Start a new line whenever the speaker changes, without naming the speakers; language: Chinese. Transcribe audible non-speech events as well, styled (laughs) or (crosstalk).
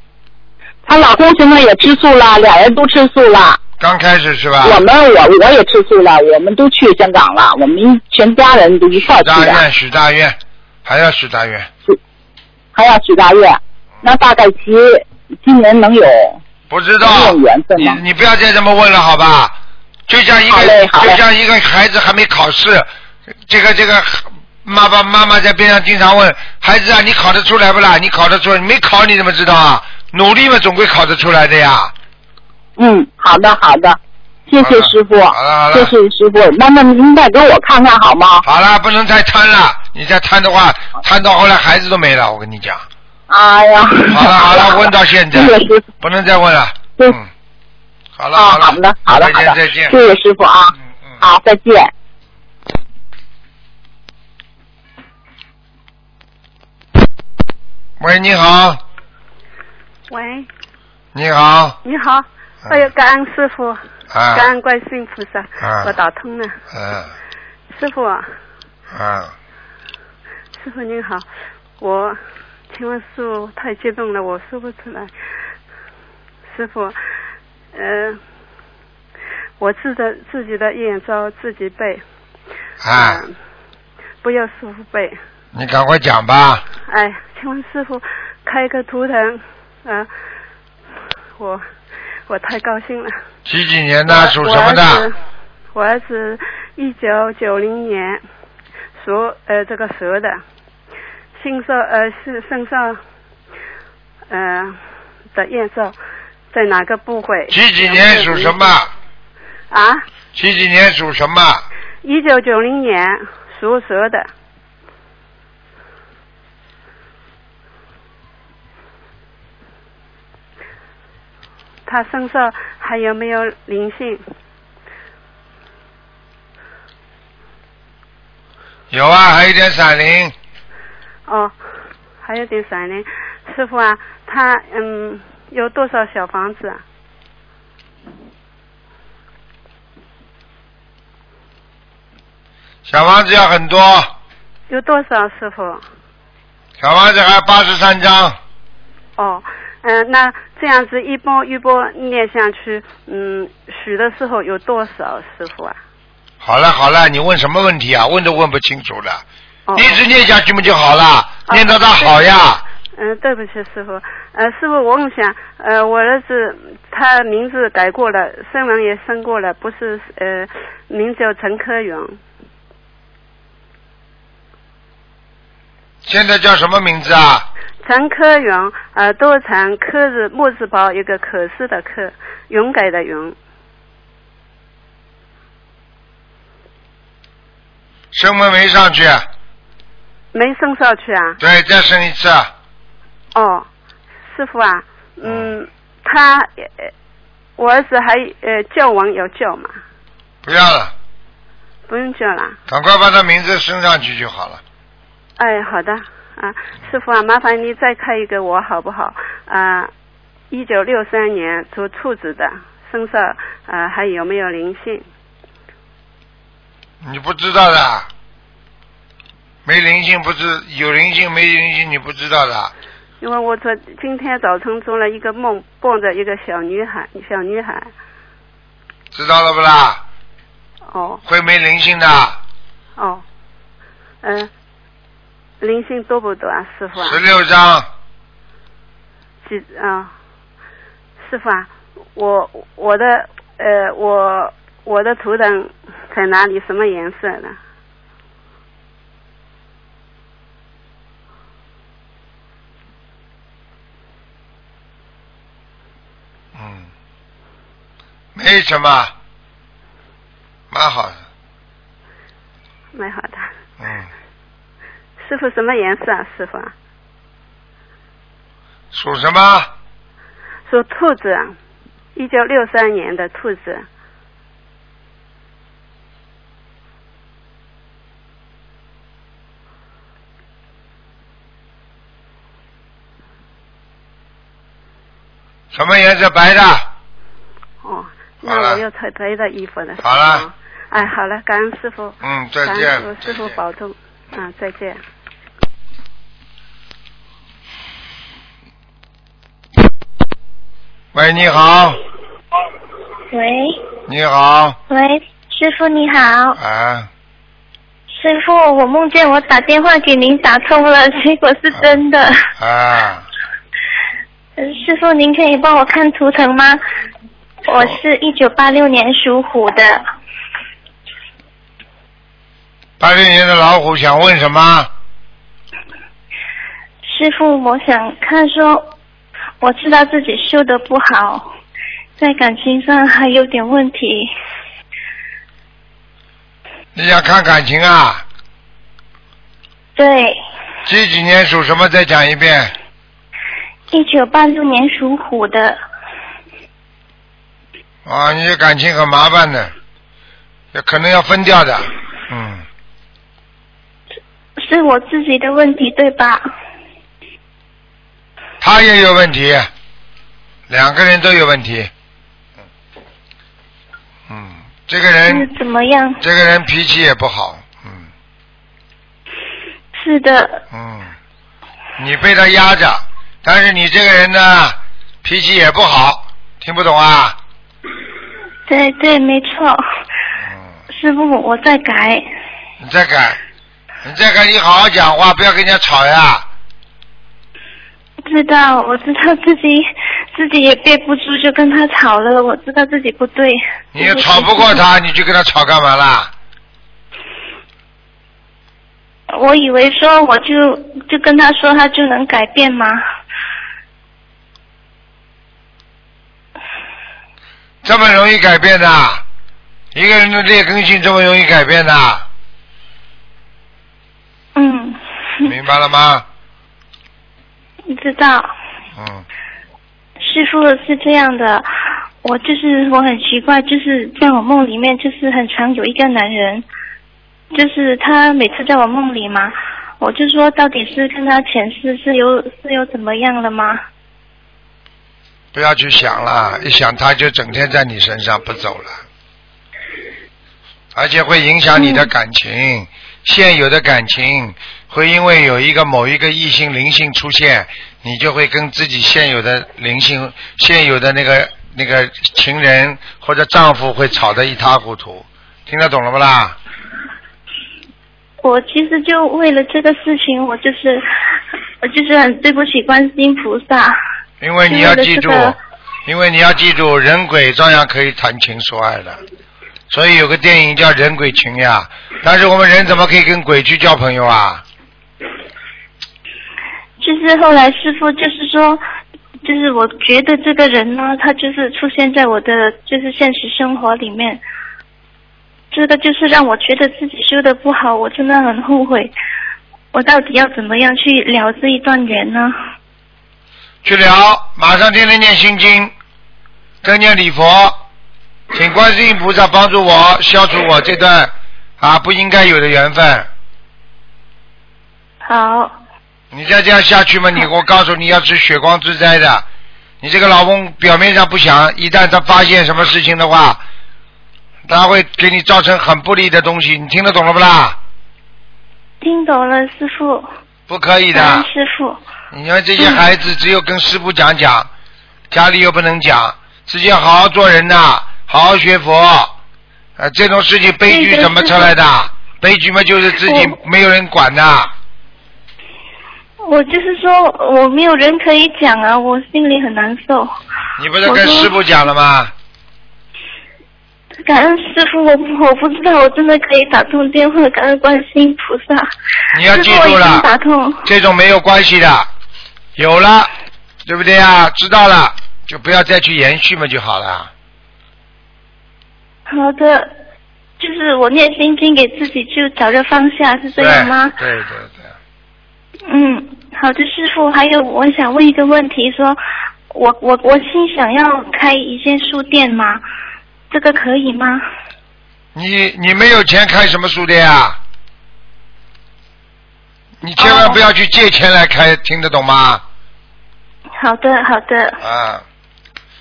她老公现在也吃素了，俩人都吃素了。
刚开始是吧？
我们我我也吃素了，我们都去香港了，我们一全家人都一块
许
儿去
大
的。
愿，许大愿，还要许大愿，
还要许大愿，那大概其今年能有
不知
能
道
有。缘分
你
吗？
你不要再这么问了，好吧？就像一
好
个
嘞好嘞
就像一个孩子还没考试，这个这个妈爸妈妈在边上经常问孩子啊，你考得出来不啦？你考得出来？你没考你怎么知道啊？努力嘛，总归考得出来的呀。
嗯，好的好的，谢谢师傅
好了好了，
谢谢师傅。那么您再给我看看好吗？
好了，不能再贪了，你再贪的话，贪到后来孩子都没了。我跟你讲，
哎呀，
好了好了，问到现在
谢，谢师傅，
不能再问了。
对
嗯，好了
啊，好
了，
的好的
再
好
见
的
再，见。
谢谢师傅啊，
嗯嗯。
好再见。
喂，你好，
喂，
你好，
你好，
嗯
哎呀，感恩师傅，
啊
感，恩观世音菩萨，
啊
我打通了。
嗯
师傅啊，
嗯，
师傅您好，我，请问师傅太激动了，我说不出来。师傅，呃，我自的自己的眼罩自己背，
啊，
嗯不要师傅背。
你赶快讲吧。
哎，请问师傅开个图腾，啊，我我太高兴了。
几几年的，属什么
呃我儿
的
子？，我儿子一九九零年属呃这个蛇的，性色呃是身上呃的验证在哪个部位？
几几年属什么？
啊？
几几年属什么？
一九九零年属蛇的，他身上还有没有灵性？
有啊，还有一点闪灵。
哦，还有点闪灵。师傅啊，他嗯有多少小房子啊？
小房子要很多，
有多少师傅？
小房子还有八十三张。
哦，嗯、那这样子一波一波念下去，嗯，许的时候有多少师傅啊？
好了好了，你问什么问题啊？问都问不清楚了，
哦，
一直念下去不就好了？念到他好呀。
嗯，对不起，师傅。呃，师傅，我问一下，呃，我儿子他名字改过了，生人也生过了，不是呃，名叫陈科勇，
现在叫什么名字啊？
陈科呃勇，耳朵长，科字木字旁一个可思的科，勇敢的勇。
升温没上去，
没升上去啊？
对，再升一次。
哦，师傅啊，嗯，他，呃我儿子还呃教网有教嘛？
不要了，
不用叫了。
赶快把他名字升上去就好了。
哎，好的啊，师傅啊，麻烦你再看一个我好不好？啊，一九六三年属兔子的身上啊还有没有灵性？
你不知道的，没灵性不知有灵性没灵性你不知道的，
因为我昨今天早晨做了一个梦，梦着一个小女孩，小女孩
知道了不啦？
哦
会没灵性的，
哦，嗯、灵性多不多啊，师傅啊？
十六张，
几啊、师傅啊，我我的呃我我的图腾在哪里？什么颜色的？
嗯，没什么，蛮好的，
蛮好的。
嗯，
师傅什么颜色啊？师傅啊，
属什么？
属兔子啊，一九六三年的兔子。
什么颜色？白的。
哦，
好
那
了
我又穿白的衣服了。
好了，
哎，好了，感恩师傅，
嗯，再
感
见
恩。师傅，师傅保重，嗯，再见。
喂，你好，
喂
你好，
喂，师傅你好，
啊，
师傅，我梦见我打电话给您打通了， (laughs) 结果是真的。
啊，
呃师傅，您可以帮我看图腾吗？我是一九八六年属虎的，
八六年的老虎想问什么？
师傅，我想看说，我知道自己修的不好，在感情上还有点问题。
你想看感情啊？
对，
几几年属什么？再讲一遍。
一九八六年属虎的，
啊，你这感情很麻烦的，有可能要分掉的。嗯，
是我自己的问题对吧？
他也有问题，两个人都有问题。嗯，这个人
是怎么样？
这个人脾气也不好，嗯
是的，
嗯，你被他压着，但是你这个人呢，脾气也不好，听不懂啊？
对对，没错。师傅，我在改。
你再改，你再改，你好好讲话，不要跟人家吵呀。
知道，我知道自己 (laughs) 自己也憋不住，就跟他吵了。我知道自己不对。
你也吵不过他，你去跟他吵干嘛啦？
我以为说我就就跟他说，他就能改变吗？
这么容易改变的，一个人的劣根性这么容易改变的，
嗯，
明白了吗？
知道。
嗯，
师傅是这样的，我就是我很奇怪，就是在我梦里面，就是很常有一个男人，就是他每次在我梦里嘛，我就说到底是跟他前世是有是有怎么样了吗？
不要去想了，一想他就整天在你身上不走了，而且会影响你的感情，现有的感情会因为有一个某一个异性灵性出现，你就会跟自己现有的灵性、现有的那个那个情人或者丈夫会吵得一塌糊涂，听得懂了不啦？
我其实就为了这个事情，我就是我就是很对不起观世音菩萨。
因为你要记
是
住
为了这个，
因为你要记住，人鬼照样可以谈情说爱的。所以有个电影叫《人鬼情》呀，但是我们人怎么可以跟鬼去交朋友啊？
就是后来师傅就是说，就是我觉得这个人呢，他就是出现在我的就是现实生活里面，这个就是让我觉得自己修的不好，我真的很后悔。我到底要怎么样去聊这一段缘呢？
去聊，马上天天念心经，跟念礼佛，请观世音菩萨帮助我消除我这段啊不应该有的缘分。
好，
你再这样下去嘛，你我告诉你要吃血光之灾的。你这个老公表面上不想，一旦他发现什么事情的话，他会给你造成很不利的东西。你听得懂了不啦？
听懂了，师傅。
不可以
感
的
恩，师傅，
你们这些孩子只有跟师傅讲讲，家里又不能讲，自己要好好做人呐、好好学佛。啊，这种事情悲剧怎么出来的？悲剧嘛，就是自己没有人管的。
我就是说我没有人可以讲啊，我心里很难受。
你不是跟师傅讲了吗？
感恩师傅，我不我不知道我真的可以打通电话，感恩观世音菩萨。
你要记
师傅
住
我已经
了，
打通。
这种没有关系的，有了，对不对啊？知道了，就不要再去延续嘛就好了。
好的，就是我念心经给自己就找着方向，是这
对
样吗？
对对对，
嗯，好的，师傅，还有我想问一个问题，说我我我心想要开一间书店嘛，这个可以吗？
你你没有钱开什么书店啊？你千万不要去借钱来开，听得懂吗？
好的，好的，
啊，